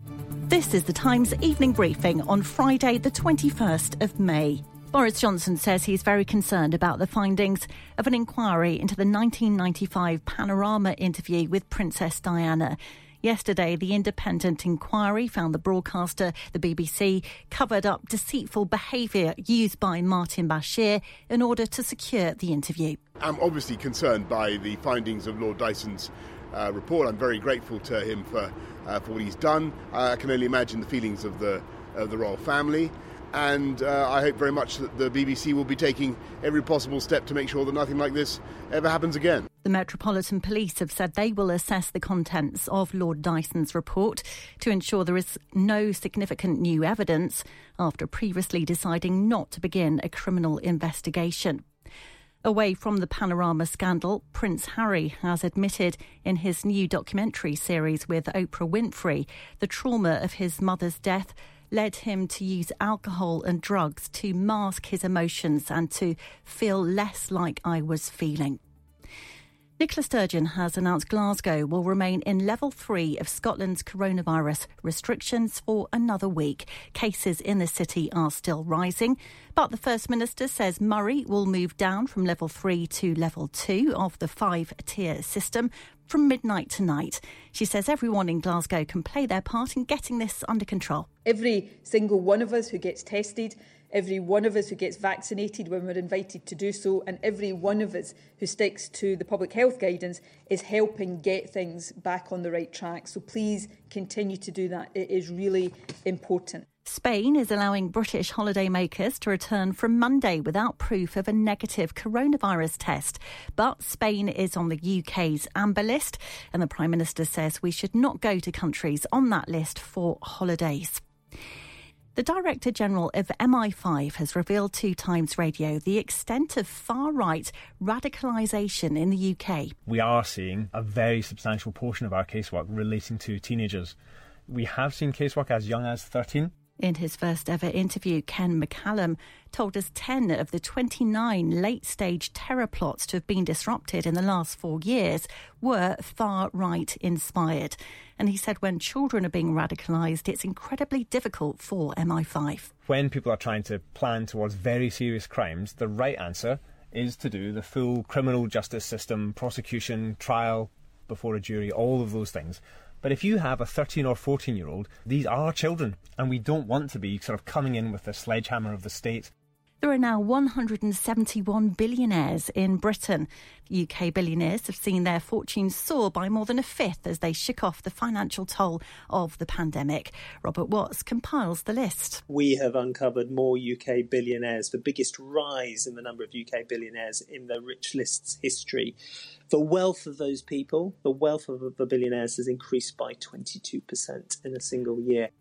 This is the Times evening briefing on Friday, the 21st of May. Boris Johnson says he's very concerned about the findings of an inquiry into the 1995 Panorama interview with Princess Diana. Yesterday, the independent inquiry found the broadcaster, the BBC, covered up deceitful behaviour used by Martin Bashir in order to secure the interview. I'm obviously concerned by the findings of Lord Dyson's uh, report. I'm very grateful to him for, uh, for what he's done. I can only imagine the feelings of the, of the royal family and uh, I hope very much that the BBC will be taking every possible step to make sure that nothing like this ever happens again. The Metropolitan Police have said they will assess the contents of Lord Dyson's report to ensure there is no significant new evidence after previously deciding not to begin a criminal investigation. Away from the Panorama scandal, Prince Harry has admitted in his new documentary series with Oprah Winfrey the trauma of his mother's death led him to use alcohol and drugs to mask his emotions and to feel less like I was feeling. Nicola Sturgeon has announced Glasgow will remain in level three of Scotland's coronavirus restrictions for another week. Cases in the city are still rising, but the First Minister says Moray will move down from level three to level two of the five tier system from midnight tonight. She says everyone in Glasgow can play their part in getting this under control. Every single one of us who gets tested every one of us who gets vaccinated when we're invited to do so, and every one of us who sticks to the public health guidance is helping get things back on the right track. So please continue to do that. It is really important. Spain is allowing British holidaymakers to return from Monday without proof of a negative coronavirus test. But Spain is on the UK's amber list, and the Prime Minister says we should not go to countries on that list for holidays. The Director General of MI5 has revealed to Times Radio the extent of far right radicalisation in the UK. We are seeing a very substantial portion of our casework relating to teenagers. We have seen casework as young as 13. In his first ever interview, Ken McCallum told us 10 of the 29 late stage terror plots to have been disrupted in the last four years were far right inspired. And he said when children are being radicalised, it's incredibly difficult for MI5. When people are trying to plan towards very serious crimes, the right answer is to do the full criminal justice system, prosecution, trial before a jury, all of those things. But if you have a 13 or 14 year old, these are children, and we don't want to be sort of coming in with the sledgehammer of the state there are now 171 billionaires in Britain. UK billionaires have seen their fortunes soar by more than a fifth as they shook off the financial toll of the pandemic. Robert Watts compiles the list. We have uncovered more UK billionaires, the biggest rise in the number of UK billionaires in the rich list's history. The wealth of those people, the wealth of the billionaires has increased by 22% in a single year.